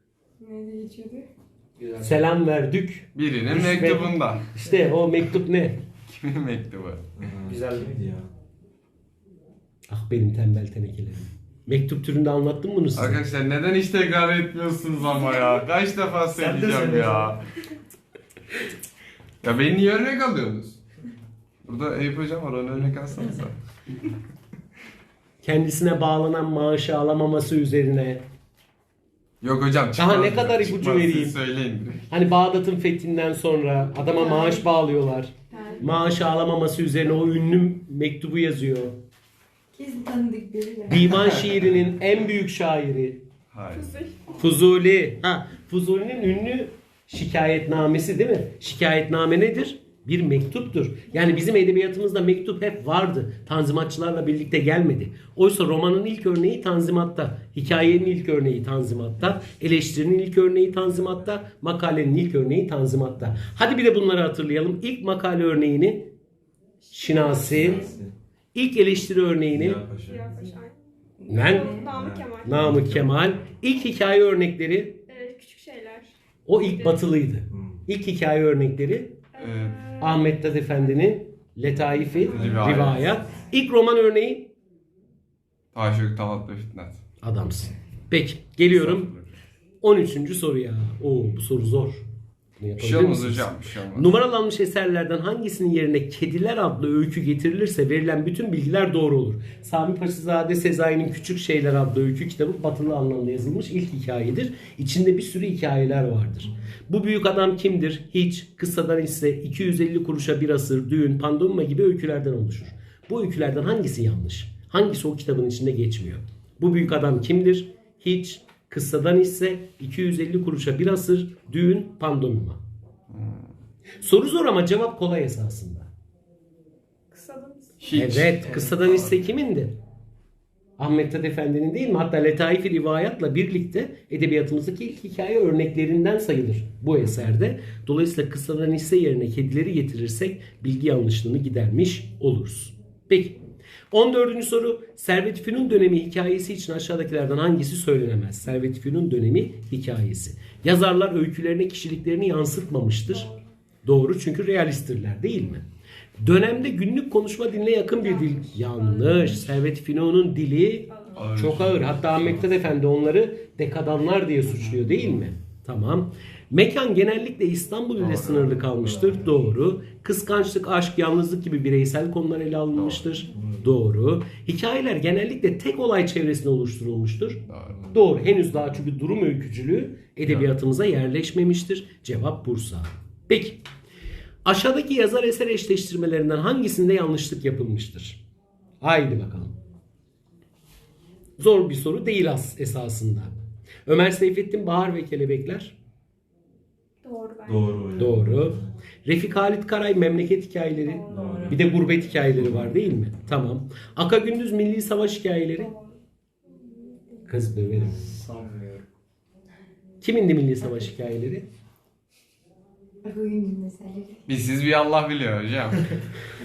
Nerede geçiyordu? Selam verdik. Birinin Rüşvet- mektubunda. İşte o mektup ne? Kimin mektubu? Güzel miydi ya? Ah benim tembel tenekelerim. Mektup türünde anlattım bunu size. Arkadaşlar neden hiç tekrar etmiyorsunuz ama ya? Kaç defa söyleyeceğim söyle. ya. ya beni niye örnek alıyorsunuz? Burada Eyüp hocam var onu örnek alsanıza. Kendisine bağlanan maaşı alamaması üzerine. Yok hocam Daha ne kadar ipucu çıkmaz, vereyim? Siz söyleyin direkt. Hani Bağdat'ın fethinden sonra adama maaş bağlıyorlar. Maaşı alamaması üzerine o ünlü mektubu yazıyor. Kesin tanıdık biri de. Divan şiirinin en büyük şairi. Hayır. Fuzuli. Ha, Fuzuli'nin ünlü şikayetnamesi değil mi? Şikayetname nedir? Bir mektuptur. Yani bizim edebiyatımızda mektup hep vardı. Tanzimatçılarla birlikte gelmedi. Oysa romanın ilk örneği Tanzimat'ta, hikayenin ilk örneği Tanzimat'ta, eleştirinin ilk örneği Tanzimat'ta, makalenin ilk örneği Tanzimat'ta. Hadi bir de bunları hatırlayalım. İlk makale örneğini Şinasi, ilk eleştiri örneğini ben Namık Kemal. Namık Kemal, ilk hikaye örnekleri Ee, küçük şeyler. O ilk batılıydı. İlk hikaye örnekleri Evet. Ahmet Dad Efendi'nin Letaifi, Rivayet. Rivayet. İlk roman örneği Taşök Talat ve Fitnat. Adamsın. Peki geliyorum 13. soruya. Oo bu soru zor. Bunu Bir şey olmaz misiniz? hocam bir şey olmaz. Numaralanmış eserlerden hangisinin yerine Kediler adlı öykü getirilirse verilen bütün bilgiler doğru olur. Sami Paşazade Sezai'nin Küçük Şeyler adlı öykü kitabı batılı anlamda yazılmış ilk hikayedir. İçinde bir sürü hikayeler vardır. Bu büyük adam kimdir? Hiç, kıssadan ise 250 kuruşa bir asır, düğün, pandemima gibi öykülerden oluşur. Bu öykülerden hangisi yanlış? Hangisi o kitabın içinde geçmiyor? Bu büyük adam kimdir? Hiç, kıssadan ise 250 kuruşa bir asır, düğün, pandomima. Soru zor ama cevap kolay esasında. Kısadan Hiç. Evet, kıssadan ise kimindi? Ahmet Tad Efendi'nin değil mi? Hatta Letaif-i Rivayat'la birlikte edebiyatımızdaki ilk hikaye örneklerinden sayılır bu eserde. Dolayısıyla kıssadan hisse yerine kedileri getirirsek bilgi yanlışlığını gidermiş oluruz. Peki. 14. soru Servet-i Fünun dönemi hikayesi için aşağıdakilerden hangisi söylenemez? Servet-i Fünun dönemi hikayesi. Yazarlar öykülerine kişiliklerini yansıtmamıştır. Doğru çünkü realisttirler değil mi? Dönemde günlük konuşma diline yakın bir dil. Yanlış. Servet-i Fünun'un dili çok ağır. Hatta Ahmet Efendi onları dekadanlar diye suçluyor değil mi? Tamam. Mekan genellikle İstanbul ile sınırlı kalmıştır. Doğru. Kıskançlık, aşk, yalnızlık gibi bireysel konular ele alınmıştır. Doğru. Hikayeler genellikle tek olay çevresinde oluşturulmuştur. Doğru. Doğru. Henüz daha çünkü durum öykücülüğü edebiyatımıza yerleşmemiştir. Cevap Bursa. Peki. Aşağıdaki yazar eser eşleştirmelerinden hangisinde yanlışlık yapılmıştır? Haydi bakalım. Zor bir soru değil as esasında. Ömer Seyfettin Bahar ve Kelebekler. Doğru bence. Doğru hocam. Doğru. Refik Halit Karay Memleket Hikayeleri. Doğru. Bir de gurbet hikayeleri var değil mi? Tamam. Aka Gündüz Milli Savaş Hikayeleri. Kız döverim. Sanmıyorum. Kimindi Milli Savaş Hikayeleri? Bir siz bir Allah biliyor hocam.